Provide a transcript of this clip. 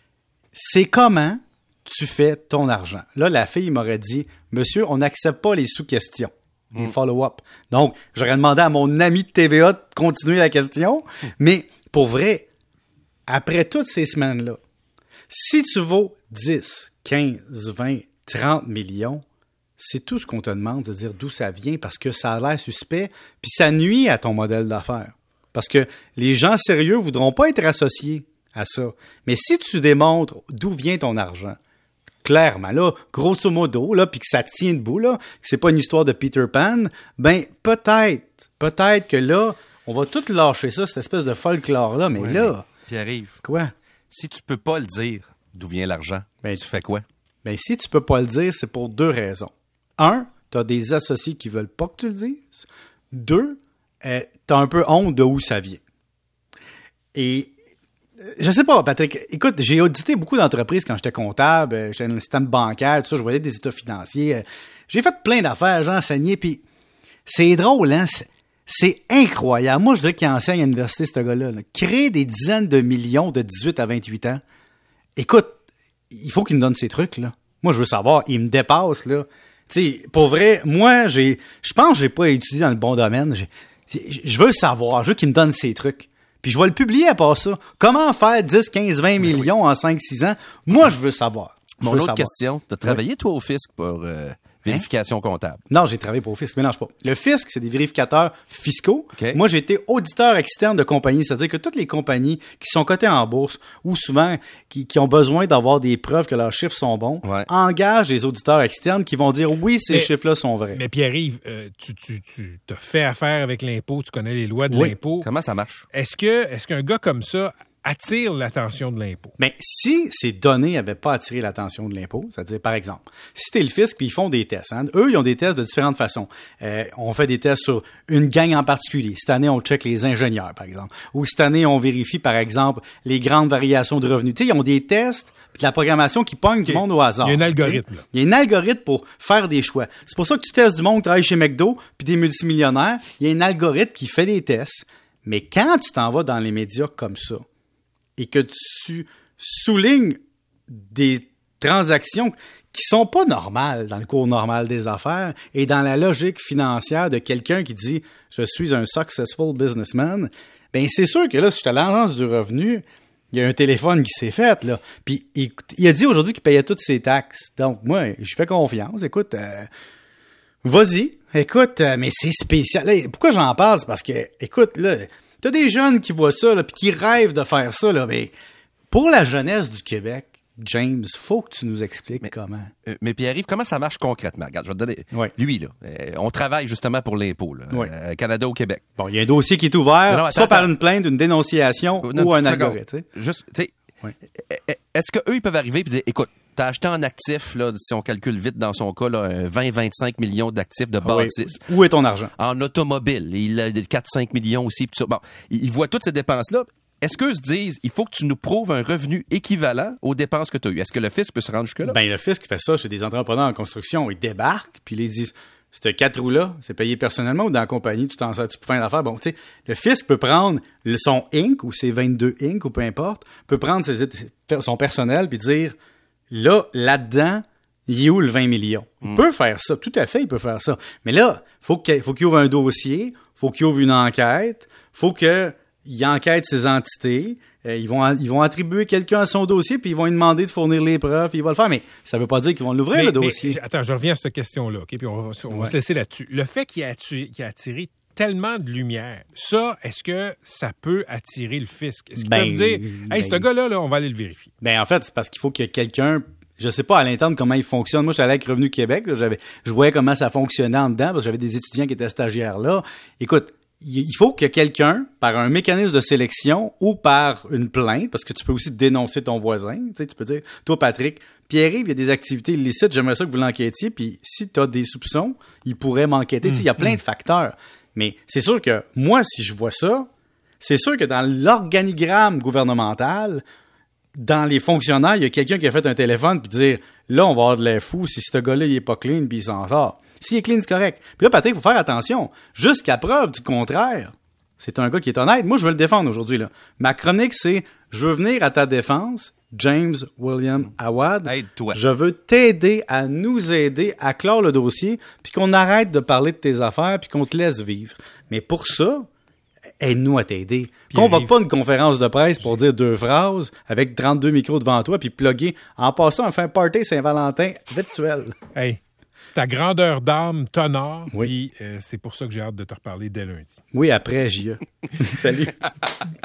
c'est comment tu fais ton argent? Là, la fille m'aurait dit, monsieur, on n'accepte pas les sous-questions. Les mm. follow-up. Donc, j'aurais demandé à mon ami de TVA de continuer la question. Mm. Mais pour vrai, après toutes ces semaines-là, si tu vaux 10, 15, 20, 30 millions, c'est tout ce qu'on te demande, de dire d'où ça vient parce que ça a l'air suspect, puis ça nuit à ton modèle d'affaires. Parce que les gens sérieux voudront pas être associés à ça. Mais si tu démontres d'où vient ton argent, clairement, là, grosso modo, là, puis que ça tient debout, là, que c'est pas une histoire de Peter Pan, ben peut-être, peut-être que là, on va tout lâcher ça, cette espèce de folklore-là, mais là... Puis arrive. Quoi? Si tu peux pas le dire, d'où vient l'argent, ben, tu fais quoi? Ben, si tu peux pas le dire, c'est pour deux raisons. Un, tu as des associés qui veulent pas que tu le dises. Deux, euh, tu as un peu honte de où ça vient. Et euh, je sais pas, Patrick. Écoute, j'ai audité beaucoup d'entreprises quand j'étais comptable, euh, j'étais dans le système bancaire, tout ça, je voyais des états financiers. J'ai fait plein d'affaires, j'ai enseigné, puis c'est drôle, hein? C'est incroyable. Moi, je voudrais qu'il enseigne à l'université, ce gars-là. Créer des dizaines de millions de 18 à 28 ans. Écoute, il faut qu'il me donne ces trucs, là. Moi, je veux savoir, il me dépasse, là. Tu sais, pour vrai, moi, j'ai, je pense que j'ai pas étudié dans le bon domaine. Je veux savoir, je veux qu'il me donne ces trucs. Puis je vais le publier à part ça. Comment faire 10, 15, 20 millions en 5, 6 ans? Moi, je veux savoir. Mon autre question, tu as travaillé, toi, au fisc pour euh, Vérification comptable. Non, j'ai travaillé pour le fisc. Mélange pas. Le fisc, c'est des vérificateurs fiscaux. Moi, j'ai été auditeur externe de compagnies, c'est-à-dire que toutes les compagnies qui sont cotées en bourse ou souvent qui, ont besoin d'avoir des preuves que leurs chiffres sont bons engagent des auditeurs externes qui vont dire oui, ces chiffres-là sont vrais. Mais Pierre-Yves, euh, tu, tu, tu as fait affaire avec l'impôt, tu connais les lois de l'impôt. Comment ça marche? Est-ce que est-ce qu'un gars comme ça attire l'attention de l'impôt. Mais si ces données n'avaient pas attiré l'attention de l'impôt, c'est-à-dire, par exemple, si t'es le fisc puis ils font des tests, hein, eux, ils ont des tests de différentes façons. Euh, on fait des tests sur une gang en particulier. Cette année, on check les ingénieurs, par exemple. Ou cette année, on vérifie, par exemple, les grandes variations de revenus. Tu sais, ils ont des tests puis de la programmation qui pogne du monde au hasard. Il y a un algorithme. Il y a un algorithme pour faire des choix. C'est pour ça que tu testes du monde qui travaille chez McDo puis des multimillionnaires. Il y a un algorithme qui fait des tests. Mais quand tu t'en vas dans les médias comme ça, et que tu soulignes des transactions qui sont pas normales dans le cours normal des affaires et dans la logique financière de quelqu'un qui dit je suis un successful businessman, ben c'est sûr que là si je suis à l'agence du revenu, il y a un téléphone qui s'est fait là. Puis il, a dit aujourd'hui qu'il payait toutes ses taxes. Donc moi, je fais confiance. Écoute, euh, Vas-y. Écoute, euh, mais c'est spécial. Pourquoi j'en parle? Parce que, écoute, là, t'as des jeunes qui voient ça, là, puis qui rêvent de faire ça, là, mais pour la jeunesse du Québec, James, faut que tu nous expliques comment. Euh, mais Pierre-Yves, comment ça marche concrètement? Regarde, je vais te donner. Ouais. Lui, là, euh, on travaille justement pour l'impôt, Ouais. euh, Canada au Québec. Bon, il y a un dossier qui est ouvert, Non, non, attends, soit par une plainte, une dénonciation Non, ou un algorithme. Juste, tu sais, Ouais. e- e- est-ce qu'eux, ils peuvent arriver et dire, écoute, t'as acheté en actifs, là, si on calcule vite dans son cas, là, 20-25 millions d'actifs de Ah oui. bâtisses. Où est ton argent? En automobile, il a 4-5 millions aussi. Bon, ils voient toutes ces dépenses-là. Est-ce qu'eux se disent, il faut que tu nous prouves un revenu équivalent aux dépenses que tu as eues? Est-ce que le fisc peut se rendre jusque-là? Ben, le fisc fait ça chez des entrepreneurs en construction. Ils débarquent, puis ils disent ce quatre roues-là, c'est payé personnellement ou dans la compagnie, tu t'en sers, tu peux faire une affaire. Bon, tu sais, le fisc peut prendre le, son Inc. ou ses 22 Inc. ou peu importe, peut prendre ses, son personnel puis dire là, là-dedans, il est où le 20 millions? Il peut faire ça, tout à fait, il peut faire ça. Mais là, faut qu'il faut qu'il ouvre un dossier, faut qu'il ouvre une enquête, faut que il enquête ses entités, euh, ils vont ils vont attribuer quelqu'un à son dossier puis ils vont lui demander de fournir les preuves, puis il va le faire mais ça veut pas dire qu'ils vont l'ouvrir le mais, dossier. attends, je reviens à cette question-là, OK? Puis on, va- on va Ouais. se laisser là-dessus. Le fait qu'il a, qu'il a attiré tellement de lumière, ça, est-ce que ça peut attirer le fisc? Est-ce qu'ils Ben, peuvent dire, hey, ben- ce gars-là, là, on va aller le vérifier? Ben en fait, c'est parce qu'il faut ait quelqu'un. Je sais pas à l'interne comment il fonctionne. Moi, j'allais avec Revenu Québec. j'avais, je voyais comment ça fonctionnait en dedans parce que j'avais des étudiants qui étaient stagiaires là. Écoute, il faut que quelqu'un, par un mécanisme de sélection ou par une plainte, parce que tu peux aussi dénoncer ton voisin. Tu sais, tu peux dire, toi Patrick, Pierre-Yves, il y a des activités illicites. J'aimerais ça que vous l'enquêtiez. Puis si tu as des soupçons, il pourrait m'enquêter. Tu sais, il y a plein de facteurs. Mais c'est sûr que moi, si je vois ça, c'est sûr que dans l'organigramme gouvernemental, dans les fonctionnaires, il y a quelqu'un qui a fait un téléphone puis dire là, on va avoir de l'air fou si ce gars-là, il est pas clean puis il s'en sort. S'il est clean, c'est correct. Puis là, Patrick, il faut faire attention. Jusqu'à preuve du contraire, c'est un gars qui est honnête. Moi, je veux le défendre aujourd'hui. là. Ma chronique, c'est je veux venir à ta défense, James William Awad. Aide-toi. Je veux t'aider à nous aider à clore le dossier, puis qu'on arrête de parler de tes affaires, puis qu'on te laisse vivre. Mais pour ça, aide-nous à t'aider. Convoque Yves. pas une conférence de presse pour dire deux phrases avec 32 micros devant toi, puis plugger en passant, fait un party Saint-Valentin virtuel. Hey, ta grandeur d'âme t'honore, Oui. puis euh, c'est pour ça que j'ai hâte de te reparler dès lundi. Oui, après, J.E. Salut.